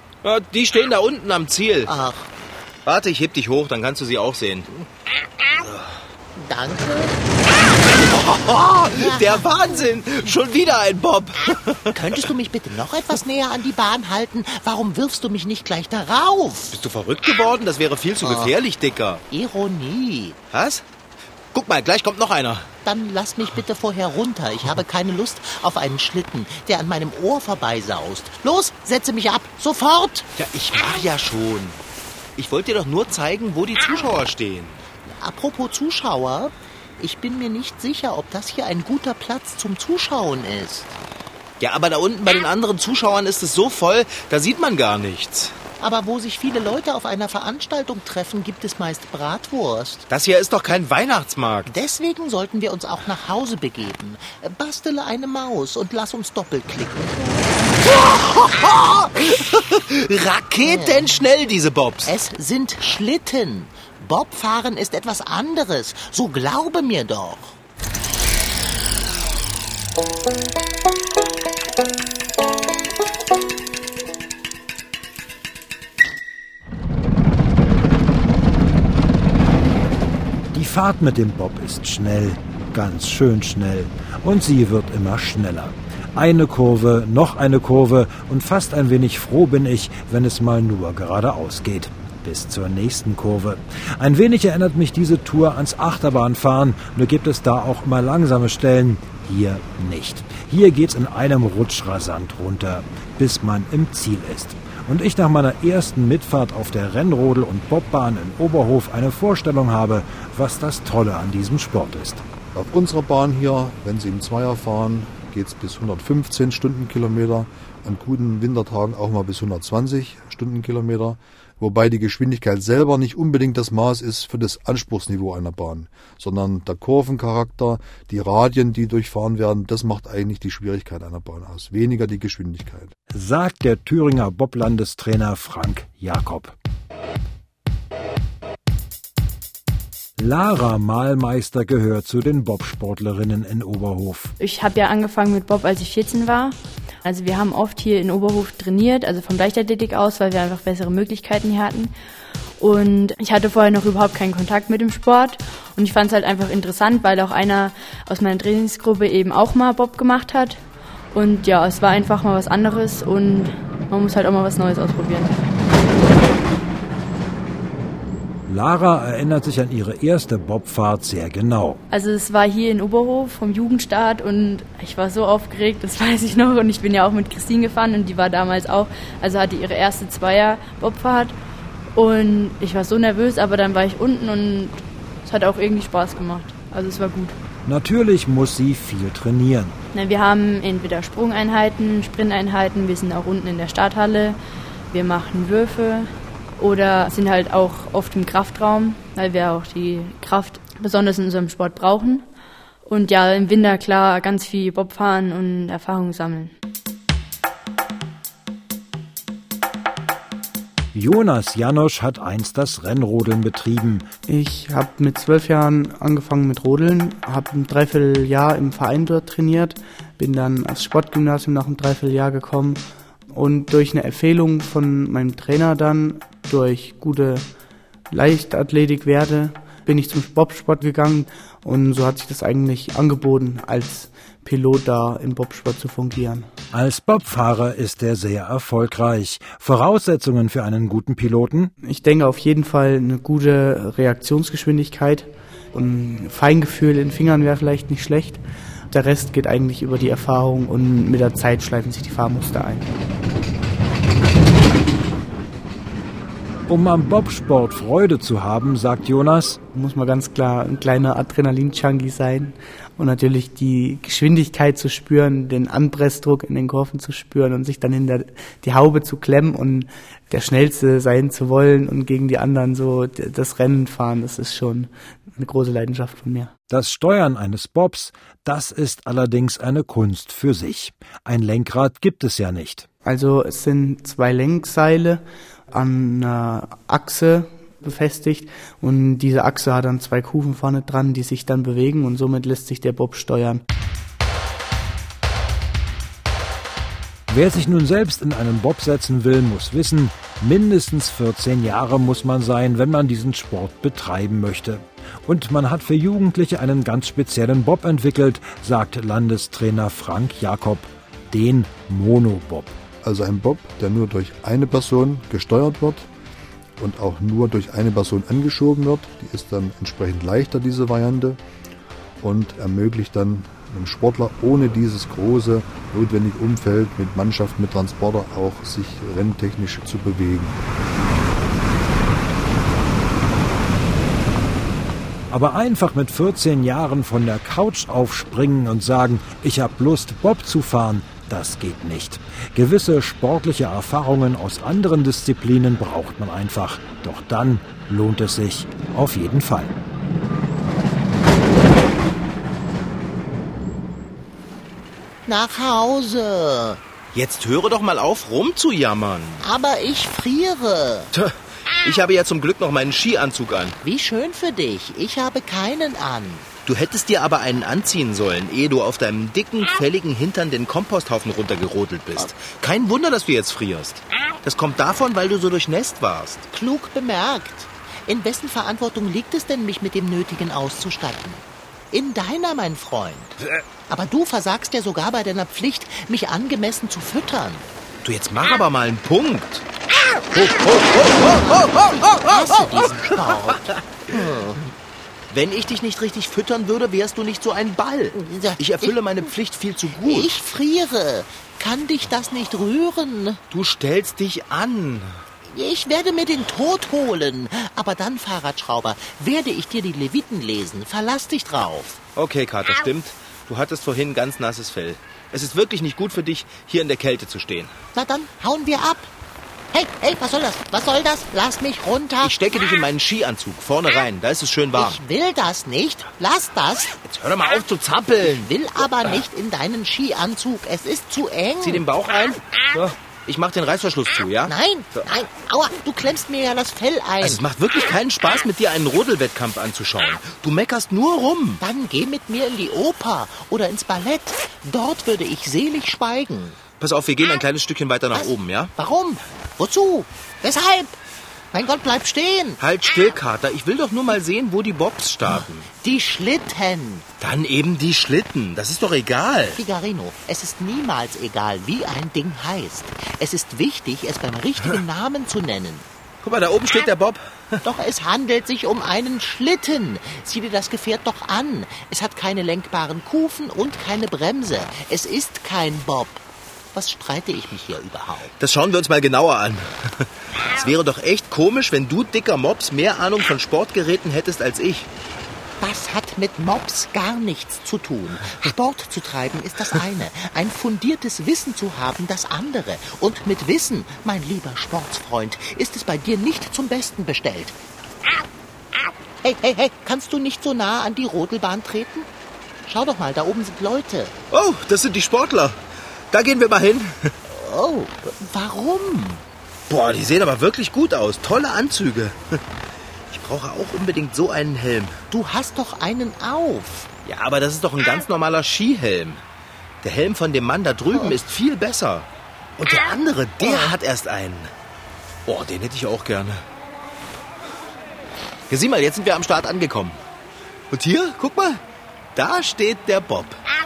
Ja, die stehen da unten am Ziel. Ach, Warte, ich heb dich hoch, dann kannst du sie auch sehen. Danke. Der Wahnsinn! Schon wieder ein Bob. Könntest du mich bitte noch etwas näher an die Bahn halten? Warum wirfst du mich nicht gleich darauf? Bist du verrückt geworden? Das wäre viel zu gefährlich, Dicker. Ironie. Was? Guck mal, gleich kommt noch einer. Dann lass mich bitte vorher runter. Ich habe keine Lust auf einen Schlitten, der an meinem Ohr vorbeisaust. Los, setze mich ab. Sofort. Ja, ich mach ja schon. Ich wollte dir doch nur zeigen, wo die Zuschauer stehen. Apropos Zuschauer, ich bin mir nicht sicher, ob das hier ein guter Platz zum Zuschauen ist. Ja, aber da unten bei den anderen Zuschauern ist es so voll, da sieht man gar nichts. Aber wo sich viele Leute auf einer Veranstaltung treffen, gibt es meist Bratwurst. Das hier ist doch kein Weihnachtsmarkt. Deswegen sollten wir uns auch nach Hause begeben. Bastele eine Maus und lass uns doppelklicken. Raketenschnell, diese Bobs. Es sind Schlitten. Bobfahren ist etwas anderes. So glaube mir doch. Die Fahrt mit dem Bob ist schnell, ganz schön schnell. Und sie wird immer schneller. Eine Kurve, noch eine Kurve und fast ein wenig froh bin ich, wenn es mal nur geradeaus geht. Bis zur nächsten Kurve. Ein wenig erinnert mich diese Tour ans Achterbahnfahren, nur gibt es da auch immer langsame Stellen. Hier nicht. Hier geht's in einem Rutsch rasant runter, bis man im Ziel ist. Und ich nach meiner ersten Mitfahrt auf der Rennrodel- und Bobbahn in Oberhof eine Vorstellung habe, was das Tolle an diesem Sport ist. Auf unserer Bahn hier, wenn Sie im Zweier fahren, geht es bis 115 Stundenkilometer, an guten Wintertagen auch mal bis 120 Stundenkilometer, wobei die Geschwindigkeit selber nicht unbedingt das Maß ist für das Anspruchsniveau einer Bahn, sondern der Kurvencharakter, die Radien, die durchfahren werden, das macht eigentlich die Schwierigkeit einer Bahn aus, weniger die Geschwindigkeit. Sagt der Thüringer Boblandestrainer Frank Jakob. Lara Mahlmeister gehört zu den Bobsportlerinnen in Oberhof. Ich habe ja angefangen mit Bob, als ich 14 war. Also wir haben oft hier in Oberhof trainiert, also vom Leichtathletik aus, weil wir einfach bessere Möglichkeiten hier hatten. Und ich hatte vorher noch überhaupt keinen Kontakt mit dem Sport. Und ich fand es halt einfach interessant, weil auch einer aus meiner Trainingsgruppe eben auch mal Bob gemacht hat. Und ja, es war einfach mal was anderes und man muss halt auch mal was Neues ausprobieren. Lara erinnert sich an ihre erste Bobfahrt sehr genau. Also es war hier in Oberhof vom Jugendstart und ich war so aufgeregt, das weiß ich noch. Und ich bin ja auch mit Christine gefahren und die war damals auch, also hatte ihre erste Zweier-Bobfahrt. Und ich war so nervös, aber dann war ich unten und es hat auch irgendwie Spaß gemacht. Also es war gut. Natürlich muss sie viel trainieren. Na, wir haben entweder Sprungeinheiten, Sprinteinheiten, wir sind auch unten in der Starthalle, wir machen Würfe, oder sind halt auch oft im Kraftraum, weil wir auch die Kraft besonders in unserem Sport brauchen. Und ja, im Winter klar ganz viel Bob fahren und Erfahrung sammeln. Jonas Janosch hat einst das Rennrodeln betrieben. Ich habe mit zwölf Jahren angefangen mit Rodeln, habe ein Dreivierteljahr im Verein dort trainiert, bin dann aufs Sportgymnasium nach einem Dreivierteljahr gekommen und durch eine Empfehlung von meinem Trainer dann durch gute Leichtathletikwerte bin ich zum Bobsport gegangen und so hat sich das eigentlich angeboten, als Pilot da im Bobsport zu fungieren. Als Bobfahrer ist er sehr erfolgreich. Voraussetzungen für einen guten Piloten? Ich denke auf jeden Fall eine gute Reaktionsgeschwindigkeit und Feingefühl in den Fingern wäre vielleicht nicht schlecht. Der Rest geht eigentlich über die Erfahrung und mit der Zeit schleifen sich die Fahrmuster ein. Um am Bobsport Freude zu haben, sagt Jonas, muss man ganz klar ein kleiner Adrenalin-Junkie sein und natürlich die Geschwindigkeit zu spüren, den Anpressdruck in den Kurven zu spüren und sich dann hinter die Haube zu klemmen und der Schnellste sein zu wollen und gegen die anderen so das Rennen fahren, das ist schon eine große Leidenschaft von mir. Das Steuern eines Bobs, das ist allerdings eine Kunst für sich. Ein Lenkrad gibt es ja nicht. Also es sind zwei Lenkseile an einer Achse befestigt und diese Achse hat dann zwei Kufen vorne dran, die sich dann bewegen und somit lässt sich der Bob steuern. Wer sich nun selbst in einen Bob setzen will, muss wissen, mindestens 14 Jahre muss man sein, wenn man diesen Sport betreiben möchte. Und man hat für Jugendliche einen ganz speziellen Bob entwickelt, sagt Landestrainer Frank Jakob, den Monobob also ein Bob, der nur durch eine Person gesteuert wird und auch nur durch eine Person angeschoben wird. Die ist dann entsprechend leichter, diese Variante, und ermöglicht dann einem Sportler ohne dieses große notwendige Umfeld mit Mannschaft, mit Transporter auch sich renntechnisch zu bewegen. Aber einfach mit 14 Jahren von der Couch aufspringen und sagen, ich habe Lust, Bob zu fahren, das geht nicht. Gewisse sportliche Erfahrungen aus anderen Disziplinen braucht man einfach. Doch dann lohnt es sich auf jeden Fall. Nach Hause. Jetzt höre doch mal auf, rumzujammern. Aber ich friere. Tja, ich habe ja zum Glück noch meinen Skianzug an. Wie schön für dich. Ich habe keinen an. Du hättest dir aber einen anziehen sollen, ehe du auf deinem dicken, fälligen Hintern den Komposthaufen runtergerodelt bist. Kein Wunder, dass du jetzt frierst. Das kommt davon, weil du so durchnässt warst. Klug bemerkt. In wessen Verantwortung liegt es denn, mich mit dem Nötigen auszustatten? In deiner, mein Freund. Aber du versagst ja sogar bei deiner Pflicht, mich angemessen zu füttern. Du, jetzt mach aber mal einen Punkt. hasse diesen Sport. Wenn ich dich nicht richtig füttern würde, wärst du nicht so ein Ball. Ich erfülle meine Pflicht viel zu gut. Ich friere. Kann dich das nicht rühren? Du stellst dich an. Ich werde mir den Tod holen. Aber dann, Fahrradschrauber, werde ich dir die Leviten lesen. Verlass dich drauf. Okay, Kater, stimmt. Du hattest vorhin ganz nasses Fell. Es ist wirklich nicht gut für dich, hier in der Kälte zu stehen. Na dann, hauen wir ab. Hey, hey, was soll das? Was soll das? Lass mich runter. Ich stecke dich in meinen Skianzug. Vorne rein, da ist es schön warm. Ich will das nicht. Lass das. Jetzt hör doch mal auf zu zappeln. Will aber nicht in deinen Skianzug. Es ist zu eng. Zieh den Bauch ein. So, ich mach den Reißverschluss zu, ja? Nein, nein. Aua, du klemmst mir ja das Fell ein. Also es macht wirklich keinen Spaß, mit dir einen Rodelwettkampf anzuschauen. Du meckerst nur rum. Dann geh mit mir in die Oper oder ins Ballett. Dort würde ich selig schweigen. Pass auf, wir gehen ein kleines Stückchen weiter nach Was? oben, ja? Warum? Wozu? Weshalb? Mein Gott, bleib stehen. Halt still, Kater. Ich will doch nur mal sehen, wo die Bobs starten. Die Schlitten. Dann eben die Schlitten. Das ist doch egal. Figarino, es ist niemals egal, wie ein Ding heißt. Es ist wichtig, es beim richtigen Namen zu nennen. Guck mal, da oben steht der Bob. Doch es handelt sich um einen Schlitten. Sieh dir das Gefährt doch an. Es hat keine lenkbaren Kufen und keine Bremse. Es ist kein Bob. Was streite ich mich hier überhaupt? Das schauen wir uns mal genauer an. Es wäre doch echt komisch, wenn du, dicker Mops, mehr Ahnung von Sportgeräten hättest als ich. Das hat mit Mobs gar nichts zu tun. Sport zu treiben ist das eine. Ein fundiertes Wissen zu haben das andere. Und mit Wissen, mein lieber Sportsfreund, ist es bei dir nicht zum Besten bestellt. Hey, hey, hey, kannst du nicht so nah an die Rodelbahn treten? Schau doch mal, da oben sind Leute. Oh, das sind die Sportler. Da gehen wir mal hin. Oh, warum? Boah, die sehen aber wirklich gut aus. Tolle Anzüge. Ich brauche auch unbedingt so einen Helm. Du hast doch einen auf. Ja, aber das ist doch ein ganz normaler Skihelm. Der Helm von dem Mann da drüben ist viel besser. Und der andere, der hat erst einen. Boah, den hätte ich auch gerne. Ja, sieh mal, jetzt sind wir am Start angekommen. Und hier, guck mal, da steht der Bob.